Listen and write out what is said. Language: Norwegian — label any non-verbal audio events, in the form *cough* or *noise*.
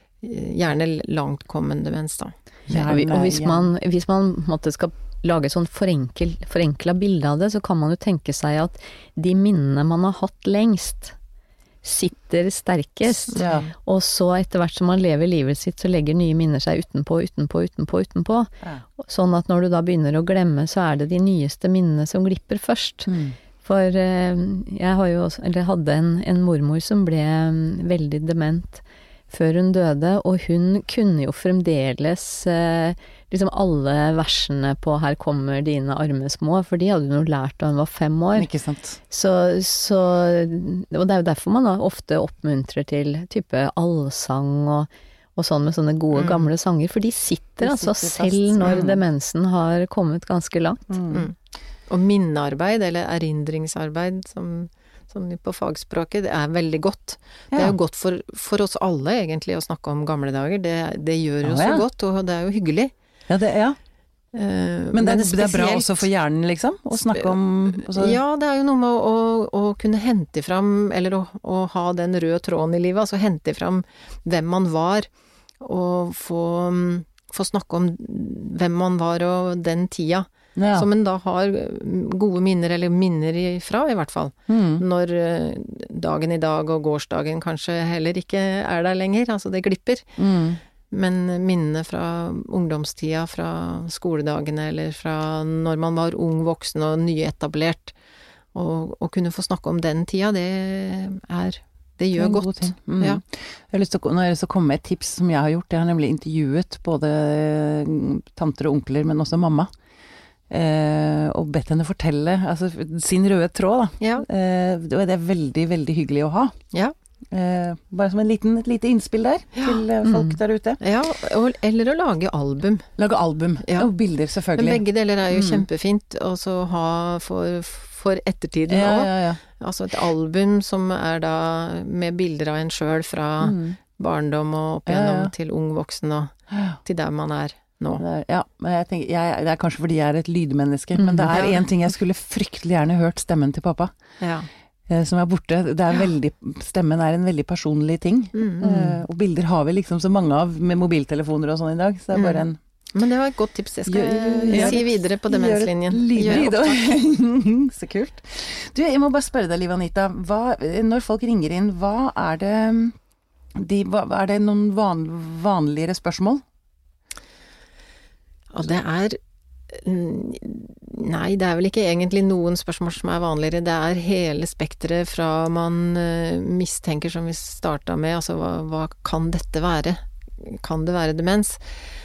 Gjerne langtkommen demens, da. Ja, og hvis man, hvis man måtte skal lage sånn forenkla bilde av det, så kan man jo tenke seg at de minnene man har hatt lengst, sitter sterkest. Ja. Og så etter hvert som man lever livet sitt, så legger nye minner seg utenpå, utenpå, utenpå, utenpå. Ja. Sånn at når du da begynner å glemme, så er det de nyeste minnene som glipper først. Mm. For eh, jeg har jo også, eller hadde en, en mormor som ble mm, veldig dement før hun døde, og hun kunne jo fremdeles eh, liksom alle versene på 'Her kommer dine arme små', for de hadde hun jo lært da hun var fem år. Ikke sant. Så, så Og det er jo derfor man da ofte oppmuntrer til type allsang og, og sånn med sånne gode, Mm. gamle sanger, for de sitter De altså fast. selv når Mm. demensen har kommet ganske langt. Mm. Mm. Og minnearbeid, eller erindringsarbeid, som, som på fagspråket, det er veldig godt. Det er jo godt for, for oss alle, egentlig, å snakke om gamle dager. Det, det gjør jo Ja, så ja. godt, og det er jo hyggelig. Ja, det, ja. Uh, Men det, er- det er bra også for hjernen, liksom? Å snakke om også. Ja, det er jo noe med å, å, å kunne hente fram, eller å, å ha den røde tråden i livet, altså hente fram hvem man var, og få, få snakke om hvem man var og den tida. Ja. Som en da har mm, gode minner, eller minner ifra, i hvert fall. Mm. Når eh, dagen i dag og gårsdagen kanskje heller ikke er der lenger, altså det glipper. Mm. Men minnene fra ungdomstida, fra skoledagene, eller fra når man var ung voksen og nyetablert, og kunne få snakke om den tida, det er Det gjør det god godt. Mm. Ja. Jeg har lyst til å, nå har jeg å komme med et tips som jeg har gjort. Jeg har nemlig intervjuet både mm, tanter og onkler, men også mamma. Eh, og bedt henne fortelle altså, sin røde tråd, da. Ja. Eh, det er veldig, veldig hyggelig å ha. Ja. Eh, bare som en liten, et lite innspill der til eh, folk Mm. der ute. ja og, eller å lage album. Lage album. Ja. Og bilder, Men selvfølgelig. begge deler er jo Mm. kjempefint. Og så ha for, for ettertiden òg. ja, ja. Altså et album som er da med bilder av en sjøl fra Mm. barndom og opp igjennom ja. til ung voksen og til der man er nå. Det er, ja, men jeg tenker, jeg, det er kanskje fordi jeg er et lydmenneske, men Mm, det er én ting jeg skulle fryktelig gjerne hørt stemmen til pappa, Ja. eh, som er borte. Det er veldig, stemmen er en veldig personlig ting. Mm. Og bilder har vi liksom så mange av med mobiltelefoner og sånn i dag, så det er bare en Men det var et godt tips. Jeg skal Gjør- gjør si videre på demenslinjen. Gjør. *laughs* Så kult. Du, jeg må bare spørre deg, Liv Anita. Hva, når folk ringer inn, hva er det de, hva, Er det noen van, vanligere spørsmål? Og det er mm, Nei, det er vel ikke egentlig noen spørsmål som er vanligere. Det er hele spekteret fra man eh, mistenker, som vi starta med, altså hva, hva kan dette være? Kan det være demens?